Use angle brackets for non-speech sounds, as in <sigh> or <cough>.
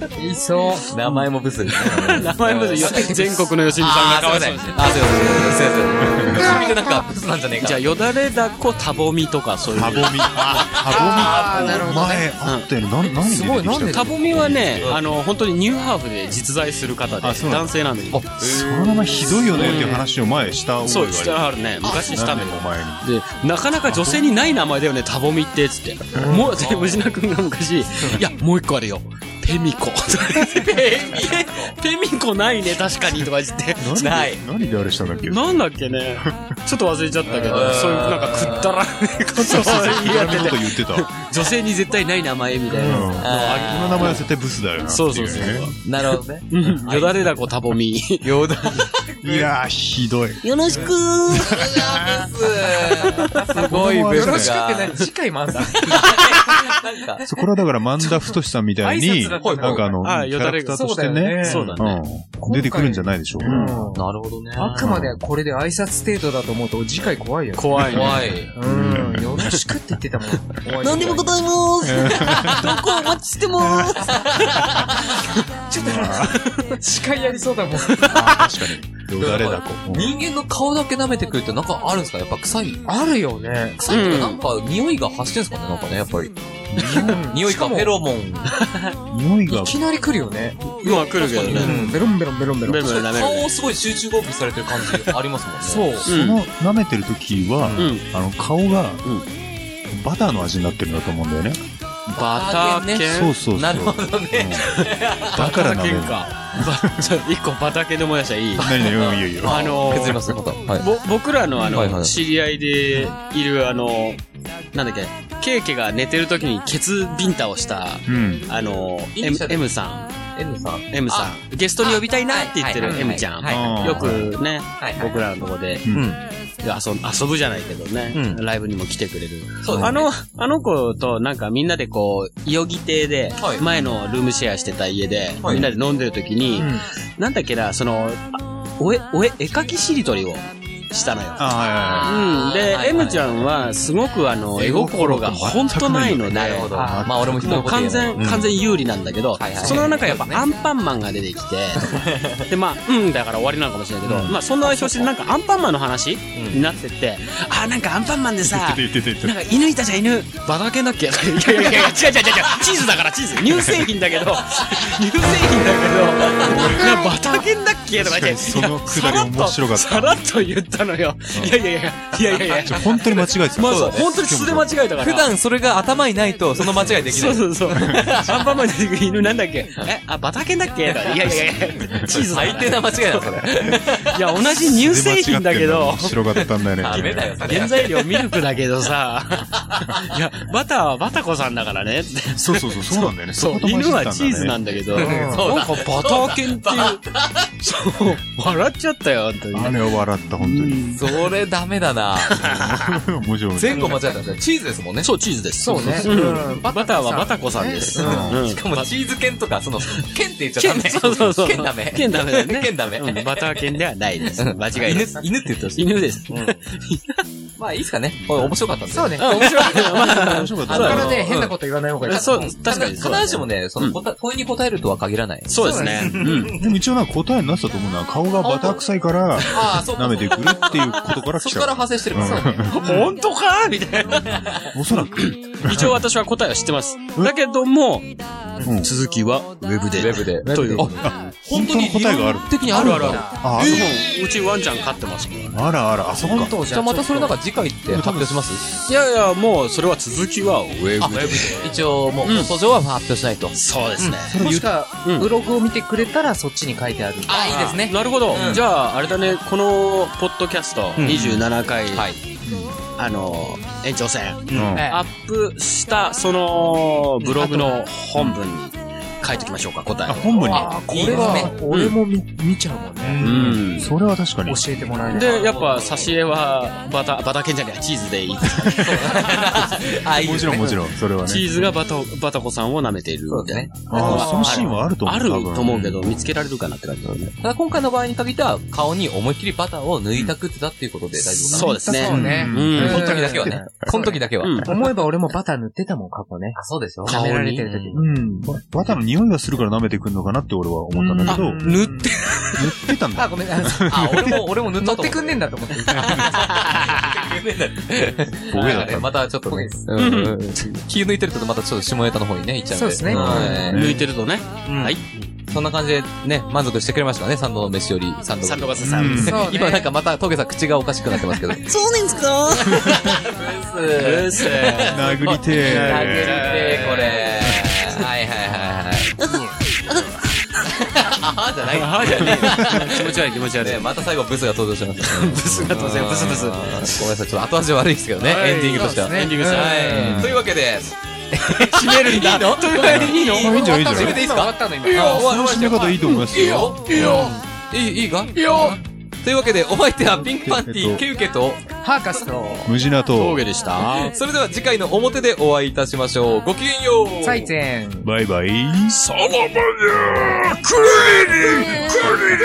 そう。名前もブスですね。名前まで言って全国のよしみさんがかわいそうにしてるあ、すいません。すいません。すいません。君ってなんかブスなんじゃねえか。じゃあ、よだれだこ、たぼみとかそうタボいミ。う。あ、タボミ。前、あったよね。なん、何すご出てきたいなんでのだたぼみはね、あの、本当にニューハーフで実在する方で、あそうなんだ男性なんです。その名前ひどいよねっていう話を前した覚えそう、がしあるたあるね。昔した何のよ年も前に。で、なかなか女性にない名前だよね、タボミって、つって。もう、で、藤名くんが昔、いや、もう一個あるよ。ペミコ。 <laughs> ペミ、ペミコないね、確かに、とか言って。何で何であれしたんだっけなんだっけね。ちょっと忘れちゃったけど、そういう、なんかくったらねえことを嫌やなってことて。言ってた。うん。こ女性に絶対ない名前みたいな。の名前は絶対ブスだよな。そうそうそうっていね。なるほどね。うんよだれだこタボミ。よだいやー、ひどい。よろしくブス。すごいブスが。よろしくってない。次回もあんだ。なんか、そうこれはだから、万田太さんみたいに、挨拶だなったんのかなかあの、キあャよだラれクタがーとしてね、そうだねうん出てくるんじゃないでしょうか。なるほどね。あくまでこれで挨拶程度だと思うと、次回怖いよ。怖いね。怖い。うん。よろしくって言ってたもん。何でもございます。どこお待ちしてます。ちょっと、 <laughs> 司会やりそうだもん。よだれだこ。人間の顔だけ舐めてくるってなんかあるんですかやっぱ臭い。あるよね。臭いっていうかなんか匂いが発してんすかねなんかね、やっぱり。匂いかフェロモン。匂いがい、きなり来るよね。まあ来るけどうね。ベロンベロンベロンベロベロン。ベロ舐めるね顔をすごい集中合金されてる感じありますもんね。そう。その舐めてる時は、うんあの顔が、んバターの味になってるんだと思うんだよね。バター犬そうそうそう。なるほどね。だから舐 <laughs> める。バちょ一個畑で思い出したらいい。何々、うん、いいよいいよ。あのー削りますね、また。はい。ぼ僕らのあの、はいはい知り合いでいるあの、なんだっけ、ケーケが寝てる時にケツビンタをした、うん。あの、イニ M, シャル M さ N さん。ん、M さん、ゲストに呼びたいなって言ってあるはい M ちゃん。はいはいはいよくね、はいはい僕らのとこでうんうん。遊ぶ遊ぶじゃないけどね、うんライブにも来てくれる。そうですねあの、あの子となんかみんなでこう、代々木亭ではい、前のルームシェアしてた家で、はいみんなで飲んでる時に、なんだっけな、その、あおえ、おえ、絵描きしりとりをしたのよ。あうん。で、はいはい M ちゃんは、すごくあの、絵心が本当ないので、なるほど。あまあ俺も人ものうこと言完えない全、完全有利なんだけどはいは、いその中やっぱアンパンマンが出てきて、で、まあ、うんだから終わりなのかもしれないけど、まあ、そんな表紙でなんかアンパンマンの話になってって、あ、なんかアンパンマンで <laughs> あさはいはい。、言ってた言ってたなん言ってか犬いたじゃん犬。バカ犬だっけいやいやいや、違う違う違う違う、チーズだからチーズ。乳製品だけど、 <laughs> 乳製品だけど、なんかバタ犬だっけと確か言って、かにそのくだり面白かったさらっとさらっと言ったのよ。いやいやいや、いやいやいやた。<laughs> ちょ。本当に間違えてた。まあ、そう本当に素で間違えたから。普段それが頭にないとその間違いできそなうい。 <laughs> そうそう。アンパンマン出てくる犬なんだっけえ、あ、バタケンだっけとかいやいやいや、チーズだ最低な間違いだ、それ。いや、同じ乳製品だけど面、白か <laughs> ったんだよね。ダメだよ、それ。原材料ミルクだけど <laughs> さ、いや、バターはバタコさんだからね、ってそうそうそう、そうなんだよね。そう、こ犬と間違えてたんだねはチーズなんだけんど、そうだなんかバター犬っていう、そう、 <laughs> 笑っちゃったよ、本当に。あれは笑った、本それダメだ <laughs> な。当に。 <laughs> 面白い。前後間違えたんですよ。チーズですもんね。そう、チーズです。そうね。うん。うんバターはバタコさんです。うんうんしかもチーズ犬とか、その、犬って言っちゃダメ。剣、そうそうそう。剣ダメ。剣ダメだよね。剣ダメ。うんバター剣ではないです。間違いです。犬って言ってほしい。犬です。まあいいっすかね。これ面白かったんで。そうね。あ面白い。まあ面白かあったのかね。らね、変なこと言わない方がいい。そう、確確かかにに。必そうだね。ずしもね、その、問いに答えるとは限らない。そうですね。うん。でも一応なんか答えになってたと思うのは、顔がバター臭いから、ああ、そう舐めてくるっていうことからそ来こかちらゃ派生してるから。そうね <laughs> 本当かみたいな。う。おそらく。一応私は答えは知ってます。だけども、うん続きはウェブで。ウェブで。という。あ、本当の答えがある。的にあるあるああ、あうちワンちゃん飼ってますもん。いそうあらあら、あ、そっか。る。じゃあまたそれなんか次回って発表しますやいや、もうそれは続きはウェブで。一応、もう放送上は発表しないと。そうですね。もしかうん、ブログを見てくれたらそっちに書いてある。あ、いいですね。なるほど。じゃあ、あれだね、この、ポッドキャスト、27回、はい。あの、延長戦、うんええアップした、その、ブログの本文に書いときましょうか、答あ、えを。本部に。あ、ここれれは、は、俺も見見ちゃうもんうね。ん。それは確かに。教えてもらえない。で、やっぱ、挿絵は、バタ、バタケンじゃねえや、チーズでいい。あ、いいもでちすろんね。もちろん、それはチね。ーズがバタ、バタコさんを舐めているみたいな。ああ、そのシーンはあると思う。ある多分と思うけど、見つけられるかなって感じだね。ただ今回の場合に限っては、顔に思いっきりバターを塗りたくってたっていうことで大丈夫かな。そうですね。そうね。うんこの時だけはね。この時だけは。うん思えば俺もバター塗ってたもん、過去ね。あ、そうでしょ舐められてる時に。うん。ババターの匂いがするから舐めてくんのかなって俺は思ったんだけど、塗塗って。ってたん <laughs> だ。あ、ごめん。あのあ、俺 <laughs> も、俺も塗った乗っとて思うくんねえんだと思って。ボケだっはいた。またちょっとね、んうんうん気抜いてるとまたちょっと下ネタの方にね、行っちゃうんで。そうですねはい抜いてるとね。はい。そんな感じでね、満足してくれましたかね、サンドの飯より、サンドサンドが。バスさん。そうね今なんかまた、トゲさん口がおかしくなってますけど。そうなんですかうっせー殴りて殴りえ。てー、これ。はいはいはいはい。あはじゃない。あはじゃね気持ち悪い気持ち悪いえ。。また最後ブスが登場しました。ブスが当然、ブスブス。ごめんなさい、ちょっと後味悪いですけどね、はいエンディングとしては。エンディングさ。はい。というわけで、 <laughs> 締めるん <laughs> だ。というわけでいいのいいんじゃんいいんじゃ始んめていいですか終わったの今。その締め方いいと思いますよ。いいよ。いいよ。いい、いいかいいよ。というわけで、お相手はピンクパンティえっー、とケウケと、ハーカスと、無事なと、峠でした。それでは次回の表でお会いいたしましょう。ごきげんようサイゼン。バイバイ。さらばだクリリンクリリン